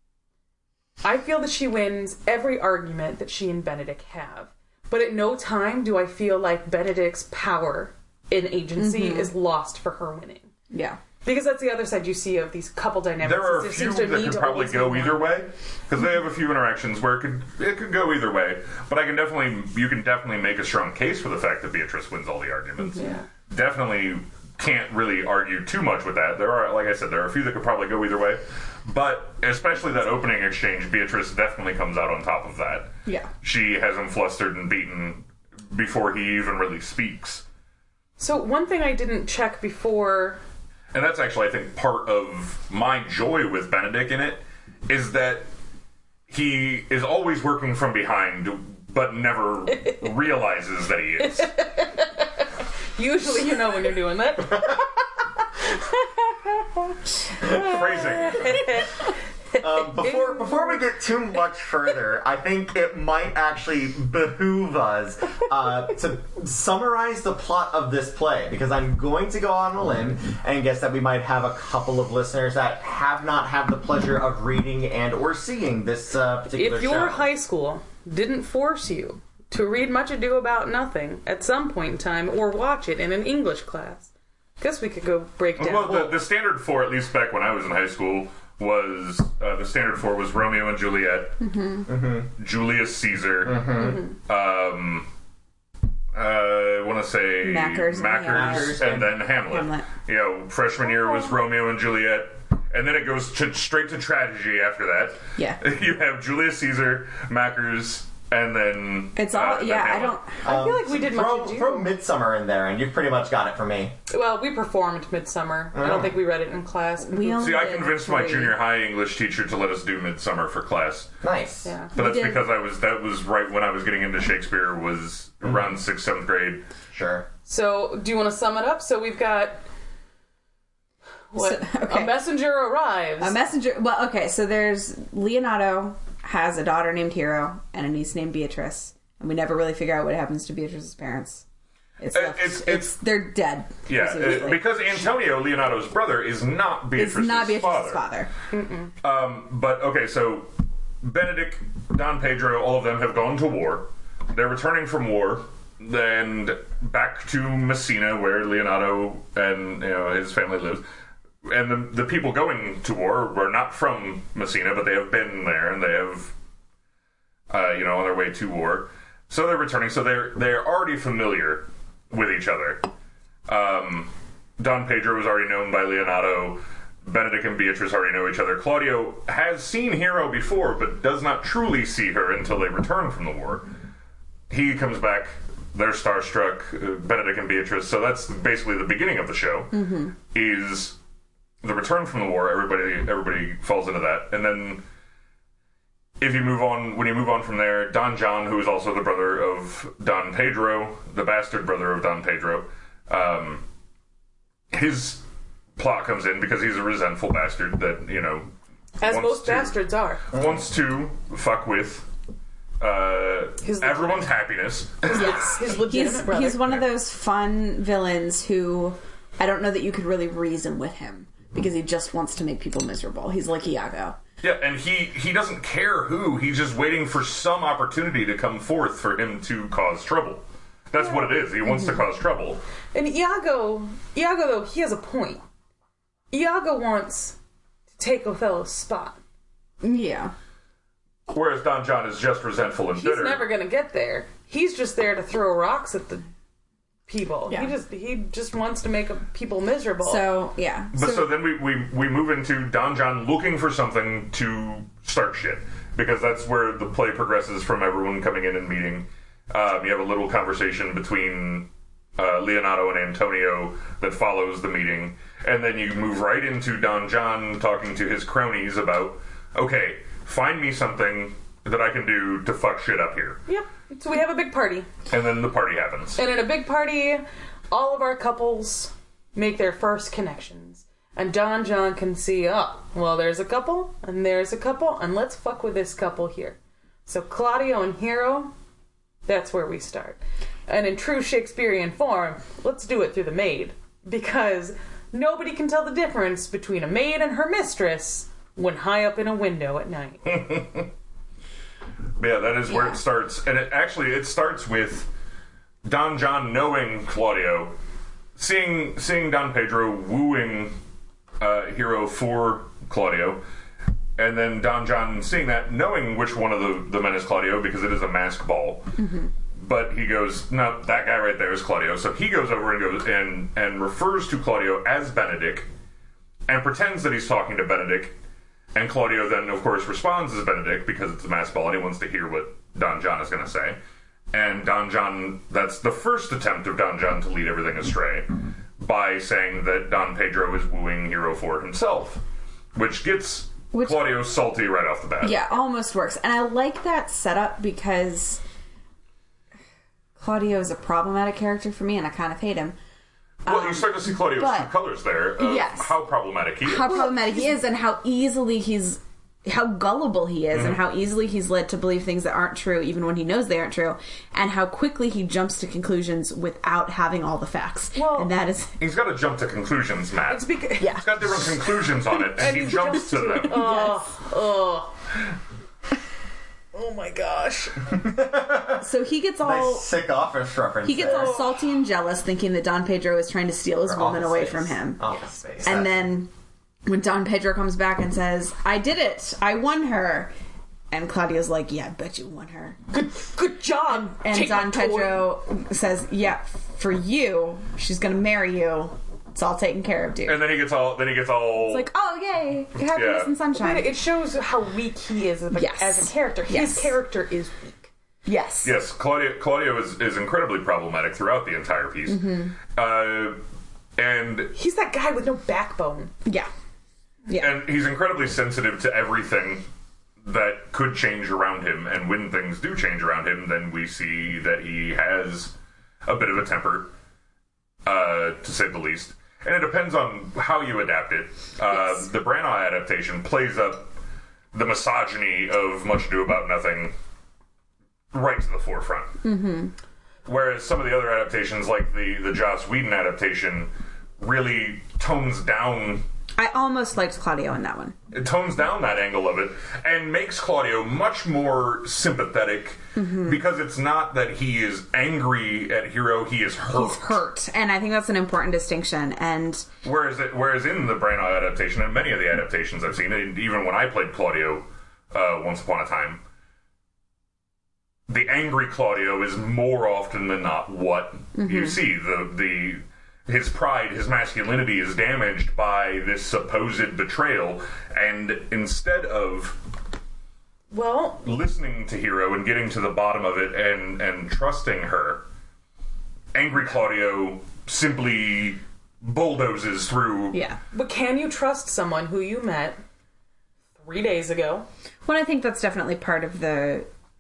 I feel that she wins every argument that she and Benedict have, but at no time do I feel like Benedict's power in agency is lost for her winning. Yeah. Because that's the other side you see of these couple dynamics. There are a It few seems that to need could to probably always go be either one. way because they have a few interactions where it could it could go either way. But I can definitely you can definitely make a strong case for the fact that Beatrice wins all the arguments. Yeah. Definitely can't really argue too much with that. There are like I said, there are a few that could probably go either way. But especially that opening exchange, Beatrice definitely comes out on top of that. Yeah. She has him flustered and beaten before he even really speaks. So one thing I didn't check before and that's actually I think part of my joy with Benedict in it is that he is always working from behind but never realizes that he is. usually you know when you're doing that. Phrasing. Um, before before we get too much further, I think it might actually behoove us uh, to summarize the plot of this play because I'm going to go on a limb and guess that we might have a couple of listeners that have not had the pleasure of reading and or seeing this uh, particular if your show. high school didn't force you to read Much Ado About Nothing at some point in time or watch it in an English class, guess we could go break down. Well, the, the standard four, at least back when I was in high school, was uh, the standard four was Romeo and Juliet, Mm-hmm. Julius Caesar. Um, uh, I want to say Mackers and Mackers, Hamlet. and then Hamlet. Hamlet. Oh. You know, freshman year was Romeo and Juliet, and then it goes to, straight to tragedy after that. Yeah. you have Julius Caesar, Mackers, and then It's uh, all, then yeah, I Hamlet. don't, I feel like we did Um, Throw, Much Ado. throw Midsummer in there, and you've pretty much got it for me. well, we performed Midsummer. I Oh. don't think we read it in class. we only See, I did convinced my three. junior high English teacher to let us do Midsummer for class. Nice. Yeah. But that's did. because I was that was right when I was getting into Shakespeare was Mm-hmm. around sixth seventh grade. Sure. So, do you want to sum it up? So we've got what So- okay. a messenger arrives. A messenger. Well, okay, so there's Leonardo has a daughter named Hero and a niece named Beatrice, and we never really figure out what happens to Beatrice's parents. It's, Uh, left- it's- it's, it's- they're dead. Yeah, presumably. uh, because Antonio Leonardo's brother is not it's Beatrice's, not Beatrice's father. father. Um, but okay, so Benedict, Don Pedro, all of them have gone to war. They're returning from war, and back to Messina, where Leonardo and you know his family lives. And the the people going to war were not from Messina, but they have been there, and they have, uh, you know, on their way to war. So they're returning. So they're they're already familiar with each other. Um, Don Pedro was already known by Leonardo. Benedict and Beatrice already know each other. Claudio has seen Hero before, but does not truly see her until they return from the war. He comes back. They're starstruck. uh, Benedict and Beatrice. So that's basically the beginning of the show. Mm-hmm. Is the return from the war? Everybody, everybody falls into that, and then if you move on, when you move on from there, Don John, who is also the brother of Don Pedro, the bastard brother of Don Pedro, um, his plot comes in because he's a resentful bastard that you know As wants most to- bastards are. wants to fuck with uh, His everyone's happiness. Yes. His legitimate He's brother. he's one of those fun villains who I don't know that you could really reason with him because he just wants to make people miserable. He's like Iago. yeah, and he he doesn't care who. He's just waiting for some opportunity to come forth for him to cause trouble. That's what it is. He wants to Mm-hmm. cause trouble. And Iago, Iago though, he has a point. Iago wants to take Othello's spot. Yeah. Whereas Don John is just resentful and He's bitter. never gonna get there. He's just there to throw rocks at the people. Yeah. He just he just wants to make people miserable. So yeah. But so, then we, we, we move into Don John looking for something to start shit because that's where the play progresses from everyone coming in and meeting. Um, you have a little conversation between uh, Leonardo and Antonio that follows the meeting, and then you move right into Don John talking to his cronies about, okay, find me something that I can do to fuck shit up here, Yep. So we have a big party. and then the party happens. And in a big party, all of our couples make their first connections. And Don John can see, oh, well, there's a couple, and there's a couple, and let's fuck with this couple here. So Claudio and Hero, that's where we start. And in true Shakespearean form, let's do it through the maid. Because nobody can tell the difference between a maid and her mistress when high up in a window at night. Yeah, that is where it starts, and it actually it starts with Don John knowing Claudio, seeing seeing Don Pedro wooing uh, Hero for Claudio, and then Don John seeing that, knowing which one of the the men is Claudio because it is a mask ball. But he goes, no, that guy right there is Claudio. So he goes over and goes and and refers to Claudio as Benedict, and pretends that he's talking to Benedict. And Claudio then, of course, responds as Benedict because it's a mass ball and he wants to hear what Don John is going to say. And Don John, that's the first attempt of Don John to lead everything astray by saying that Don Pedro is wooing Hero 4 himself, which gets Which- Claudio salty right off the bat. Yeah, almost works. And I like that setup because Claudio is a problematic character for me and I kind of hate him. Well, you start to see Claudio's um, but- true colors there. Of Yes. How problematic he is. how problematic he is and how easily he's how gullible he is Mm-hmm. and how easily he's led to believe things that aren't true even when he knows they aren't true and how quickly he jumps to conclusions without having all the facts Well- and that is He's got to jump to conclusions, Matt. It's because. Yeah. He's got different conclusions on it, and, he jumps to them. Oh, oh. Oh my gosh. so he gets all Nice sick office reference. he gets there. all salty and jealous thinking that don pedro is trying to steal his Or Oh. woman office away space. from him Office space. That's- and then when don pedro comes back and says i did it i won her and claudio's like yeah i bet you won her Good job. And Take Don my toy. Pedro says, "Yeah, for you, she's gonna marry you. It's all taken care of, dude." And then he gets all. Then he gets all. like, oh yay, happiness Yeah. and sunshine. It shows how weak he is as a, Yes. as a character. His Yes. character is weak. yes. Yes, Claudio, Claudio is, is incredibly problematic throughout the entire piece. Uh, and He's that guy with no backbone. yeah, and he's incredibly sensitive to everything that could change around him. And when things do change around him, then we see that he has a bit of a temper, uh, to say the least. And it depends on how you adapt it. Uh, Yes. The Branagh adaptation plays up the misogyny of Much Ado About Nothing right to the forefront. Mm-hmm. Whereas some of the other adaptations, like the the Joss Whedon adaptation, really tones down I almost liked Claudio in that one. it tones down that angle of it and makes Claudio much more sympathetic because it's not that he is angry at Hero, he is hurt. He's hurt, and I think that's an important distinction. And Whereas, it, whereas in the Branagh adaptation and many of the adaptations I've seen, and even when I played Claudio uh, once upon a time, the angry Claudio is more often than not what you see. The the his pride, his masculinity is damaged by this supposed betrayal, and instead of Well, listening to Hero and getting to the bottom of it and and trusting her, angry Claudio simply bulldozes through. Yeah. but can you trust someone who you met three days ago? Well, I think that's definitely part of the